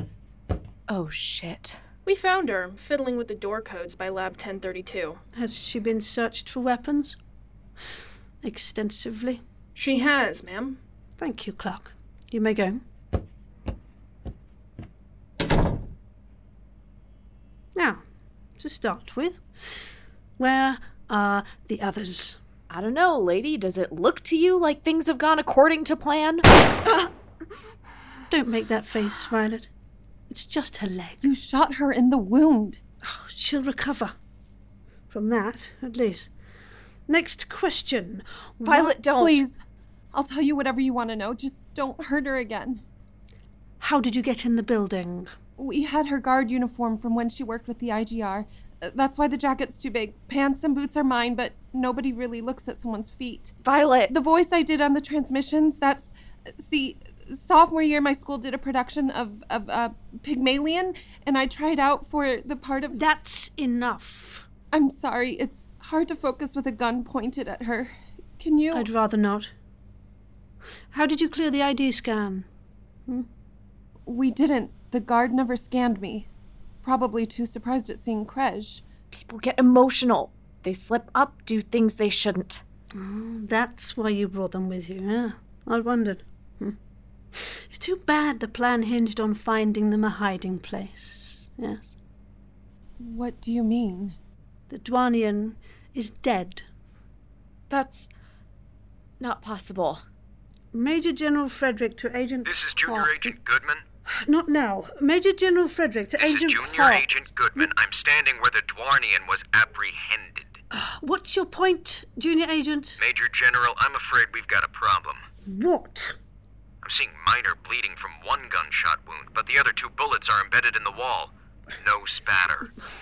Oh, shit. We found her, fiddling with the door codes by Lab 1032. Has she been searched for weapons? Extensively. She has, ma'am. Thank you, Clark. You may go. Now, to start with, where are the others? I don't know, lady. Does it look to you like things have gone according to plan? Don't make that face, Violet. It's just her leg. You shot her in the wound. Oh, she'll recover. From that, at least. Next question. Violet, What- don't. I'll tell you whatever you want to know. Just don't hurt her again. How did you get in the building? We had her guard uniform from when she worked with the IGR. Uh, That's why the jacket's too big. Pants and boots are mine, but nobody really looks at someone's feet. Violet! The voice I did on the transmissions, that's. See, sophomore year, my school did a production of, of uh, Pygmalion, and I tried out for the part of. That's enough. I'm sorry, it's hard to focus with a gun pointed at her. Can you? I'd rather not. How did you clear the ID scan? Hmm? We didn't. The guard never scanned me. Probably too surprised at seeing Krej. People get emotional. They slip up, do things they shouldn't. Oh, that's why you brought them with you, huh? I wondered. Hmm. It's too bad the plan hinged on finding them a hiding place. Yes. What do you mean? The Dwanian is dead. That's not possible. Major General Frederick to Agent. This is Junior Parks. Agent Goodman. Not now. Major General Frederick to This is Agent Junior Parks. Agent Goodman. I'm standing where the Dwarnian was apprehended. What's your point, Junior Agent? Major General, I'm afraid we've got a problem. What? I'm seeing minor bleeding from one gunshot wound, but the other two bullets are embedded in the wall. No spatter.